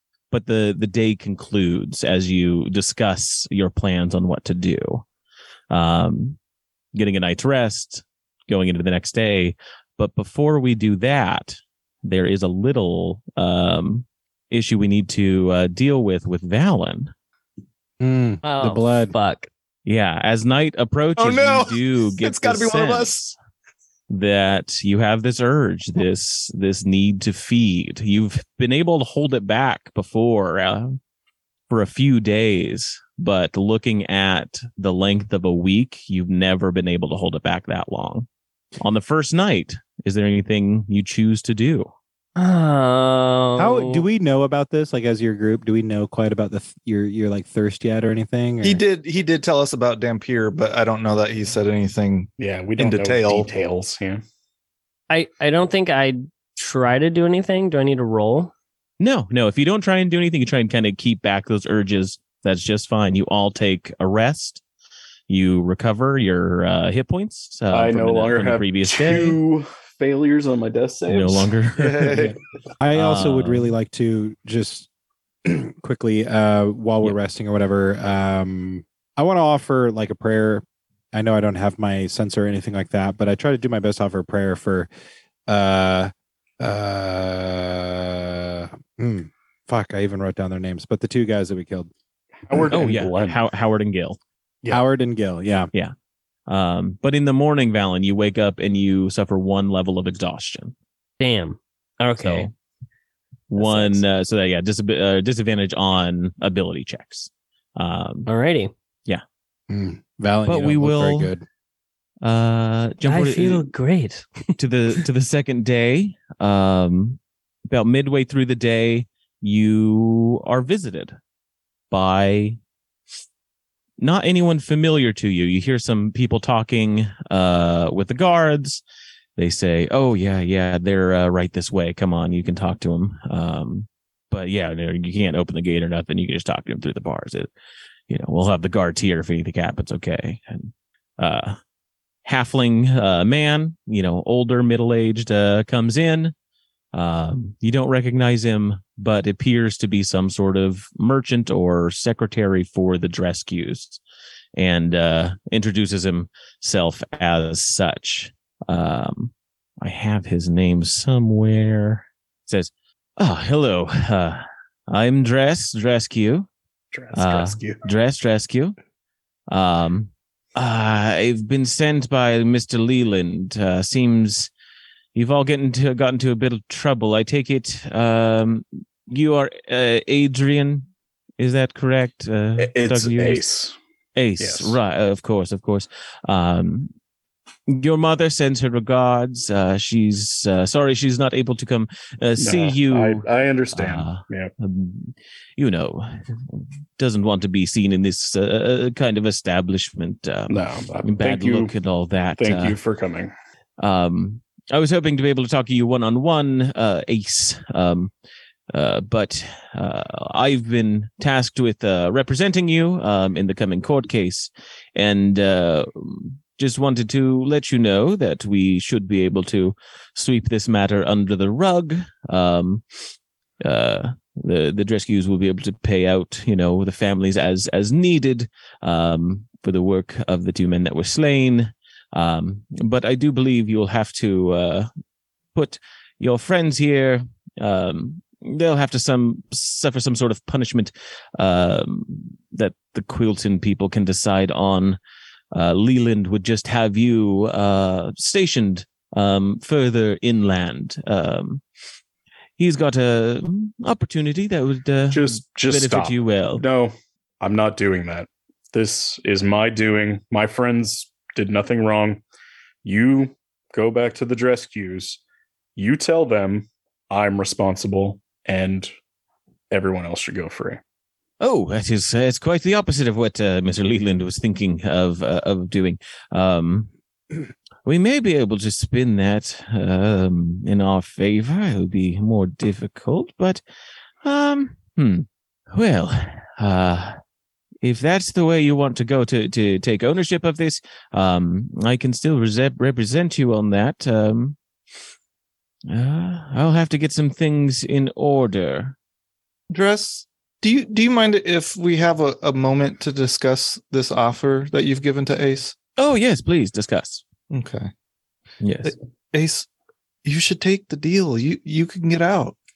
But the the day concludes as you discuss your plans on what to do. Um, getting a night's rest, going into the next day. But before we do that, there is a little um, issue we need to uh, deal with with Valen. Mm, Oh, the blood. Fuck. Yeah, as night approaches, Oh, no! you do get It's gotta be one of us. sense That you have this urge, this this need to feed. You've been able to hold it back before uh, for a few days, but looking at the length of a week, you've never been able to hold it back that long. On the first night, is there anything you choose to do? Oh. How do we know about this? Like as your group, do we know quite about the th- your your like thirst yet or anything? He did. He did tell us about dhampir, but I don't know that he said anything. Yeah, we don't know detail. details. Yeah. I I don't think I'd try to do anything. Do I need to roll? No, no. If you don't try and do anything, you try and kind of keep back those urges. That's just fine. You all take a rest. You recover your uh, hit points. Uh, I no the- longer have previous day. two failures on my death saves. No longer. Yay. I also would Um, really like to just quickly, uh, while we're Yeah. resting or whatever, um, I want to offer like a prayer. I know I don't have my censer or anything like that, but I try to do my best to offer a prayer for, uh, uh, hmm, fuck, I even wrote down their names, but the two guys that we killed, Howard oh and yeah, Glenn. How- Howard and Gil. Yeah. Howard and Gil. Yeah. Um, but in the morning, Valen, you wake up and you suffer one level of exhaustion. Damn. Okay. So one, uh, so that yeah, dis- uh, disadvantage on ability checks. Um, Alrighty. Mm. Valen, But we don't very will- good. uh, jump I over to- feel great. to the to the second day um about midway through the day you are visited by not anyone familiar to you. You hear some people talking uh with the guards. They say oh yeah yeah they're uh, right this way. Come on you can talk to them um but yeah you can't open the gate or nothing. You can just talk to them through the bars. It you know we'll have the guards here if anything happens okay? And uh halfling uh, man, you know, older, middle aged, uh, comes in. Um, you don't recognize him, but appears to be some sort of merchant or secretary for the Drescues and uh, introduces himself as such. Um, I have his name somewhere. It says, Oh, hello. Uh, I'm Dress, Drescue. Dress uh. Dress Rescue. Um, I've been sent by Mr. Leland. Uh, seems you've all gotten to gotten to a bit of trouble. I take it um, you are uh, Adrian. Is that correct? Uh, It's Ace. Ace, Yes. right? Of course, of course. Um, your mother sends her regards. Uh, she's uh, sorry she's not able to come uh, see No, you. I, I understand. Uh, yeah. um, you know, doesn't want to be seen in this uh, kind of establishment. Um, No. Bad thank you. look and all that. Thank uh, you for coming. Um, I was hoping to be able to talk to you one on one, Ace. Um, uh, but uh, I've been tasked with uh, representing you um, in the coming court case, and uh, just wanted to let you know that we should be able to sweep this matter under the rug. Um, uh, the the Drescues will be able to pay out, you know, the families as as needed um, for the work of the two men that were slain. Um, but I do believe you'll have to uh, put your friends here. Um, they'll have to some suffer some sort of punishment um, that the Quilton people can decide on. Uh, Leland would just have you uh, stationed um, further inland. Um, he's got a opportunity that would uh, Just just benefit stop. you well. No, I'm not doing that. This is my doing. My friends did nothing wrong. You go back to the Drescues. You tell them I'm responsible and everyone else should go free. Oh, that is uh, it's quite the opposite of what uh, Mr. Leland was thinking of uh, of doing. Um, we may be able to spin that um, in our favor. It would be more difficult, but um, hmm. Well, uh, if that's the way you want to go to to take ownership of this, um, I can still rese- represent you on that. Um, uh, I'll have to get some things in order. Dress. Do you do you mind if we have a, a moment to discuss this offer that you've given to Ace? Oh yes, please discuss. Okay. Yes. Ace, you should take the deal. You you can get out.